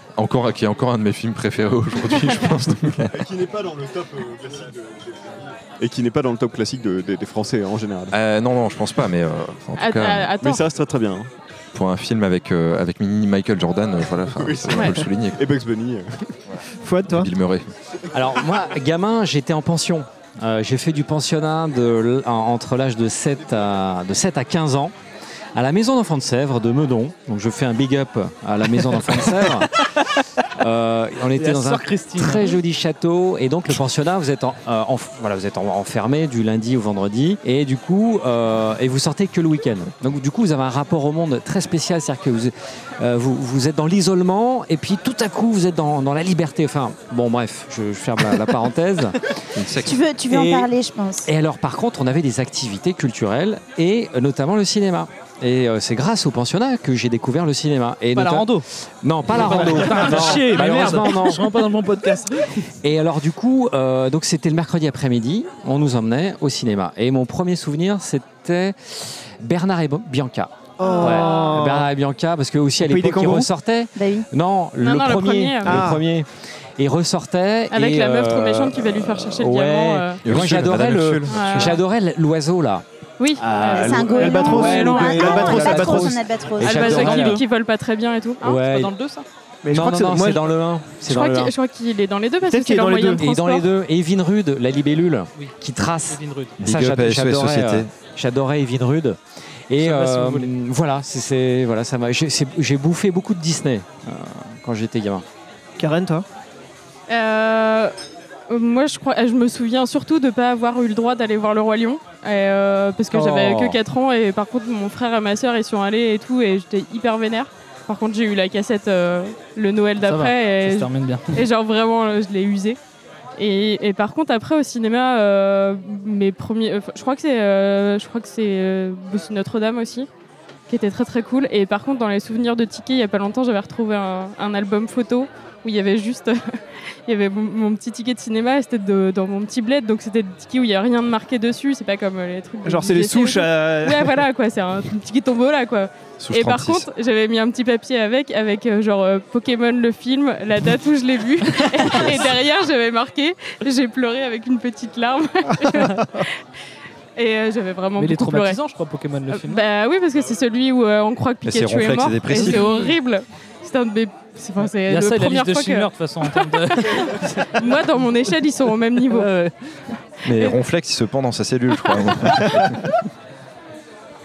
Encore, qui est encore un de mes films préférés aujourd'hui, je pense. donc. Et qui n'est pas dans le top classique Et qui n'est pas dans le top classique de- des- des Français en général. Euh, non, non, je pense pas, mais euh, en tout Att- cas, euh, attends, Mais ça reste très très bien. hein. pour un film avec, euh, avec Mini Michael Jordan, euh, voilà, enfin, Oui, ça, c'est on peut vrai. le souligner. quoi. Et Bugs Bunny. euh, Fouad, toi Bill Murray. Alors moi, gamin, j'étais en pension. Euh, j'ai fait du pensionnat de l- en- entre l'âge de 7, à, de 7 à 15 ans à la maison d'enfants de Sèvres de Meudon. Donc je fais un big up à la maison d'enfants de Sèvres. Euh, on était la dans un sœur Christine. très joli château et donc le pensionnat vous êtes en, euh, en- voilà vous êtes en- enfermé du lundi au vendredi et du coup euh, et vous sortez que le week-end donc du coup vous avez un rapport au monde très spécial c'est-à-dire que vous, euh, vous vous êtes dans l'isolement et puis tout à coup vous êtes dans, dans la liberté enfin bon bref je, je ferme la, la parenthèse Une secte. Tu veux, tu veux en Et- parler, je pense. et alors par contre on avait des activités culturelles et euh, notamment le cinéma et euh, c'est grâce au pensionnat que j'ai découvert le cinéma et Pas la nota- rando. non pas la rando Putain, Non, chier, mais merde. malheureusement non Ah, Je rentre pas dans mon podcast. et alors du coup, euh, donc c'était le mercredi après-midi, on nous emmenait au cinéma. Et mon premier souvenir, c'était Bernard et Bo- Bianca. Oh. Ouais, Bernard et Bianca, parce que aussi à Pays des l'époque ils kangourous ressortaient. Bah oui. Non, le, non, le premier, premier, le ah. premier. Ils ressortaient avec et, la meuf trop euh, méchante qui va lui faire chercher le ouais. diamant. euh, Et Moi, Ursule, j'adorais Madame le- Ursule. ouais. J'adorais l'oiseau là. Oui, Ah, euh, C'est un go- goéland. l'albatros, Ouais, le non, go- ah non, l'albatros, l'albatros. un albatros. Oh Et Albatros j'adorais, qui- là. qui, vole pas très bien et tout. Hein, Ouais. C'est pas dans le 2 ça Mais je non, crois non, que non, c'est- c'est moi, dans le 1. Je C'est dans crois le 1. qu'il- je crois qu'il est dans les deux parce que Peut-être qu'il c'est est leur dans les moyen de Et dans transport. les deux, Evin Rude, la libellule, qui trace. Big Ça, up à j'ad- SOS j'adorais, Société. euh, J'adorais Evin Rude. Et Je sais pas si vous euh, voulez. voilà, c'est- c'est voilà, ça m'a. j'ai- c'est- J'ai bouffé beaucoup de Disney euh, quand j'étais gamin. Karen, toi Euh, moi, je crois, je me souviens surtout de pas avoir eu le droit d'aller voir le roi lion, et, euh, parce que j'avais Oh. que 4 ans et par contre mon frère et ma sœur ils sont allés et tout et j'étais hyper vénère. Par contre, j'ai eu la cassette euh, le Noël Ça va, Ça d'après se et, termine bien. et genre vraiment euh, je l'ai usé. Et, et par contre après au cinéma euh, mes premiers, enfin, je crois que c'est, euh, je crois que c'est euh, Bossu Notre-Dame aussi qui était très très cool. Et par contre dans les souvenirs de Tiki il y a pas longtemps j'avais retrouvé un, un album photo où il y avait juste, il y avait mon, mon petit ticket de cinéma et c'était de- dans mon petit bled donc c'était des tickets où il y a rien de marqué dessus. C'est pas comme euh, les trucs. de Genre, c'est les JVC et souches tout. à. Ouais voilà quoi c'est un ticket tombeau là quoi. Souche Et par 36. contre, j'avais mis un petit papier avec, avec euh, genre euh, Pokémon le film, la date où je l'ai vu. et derrière, j'avais marqué, j'ai pleuré avec une petite larme. et euh, j'avais vraiment Mais il est beaucoup pleuré. traumatisant, je crois, Pokémon le Euh, film. bah oui, parce que c'est celui où euh, on croit que Mais c'est Pikachu est, ronflé, mort. c'est et dépressif. c'est horrible. C'est un de mes. C'est enfin, c'est il y a la ça et la première liste fois de Schindler, de toute façon, en termes de. que. Moi, dans mon échelle, ils sont au même niveau. Mais Ronflex, il se pend dans sa cellule, je crois. Bah,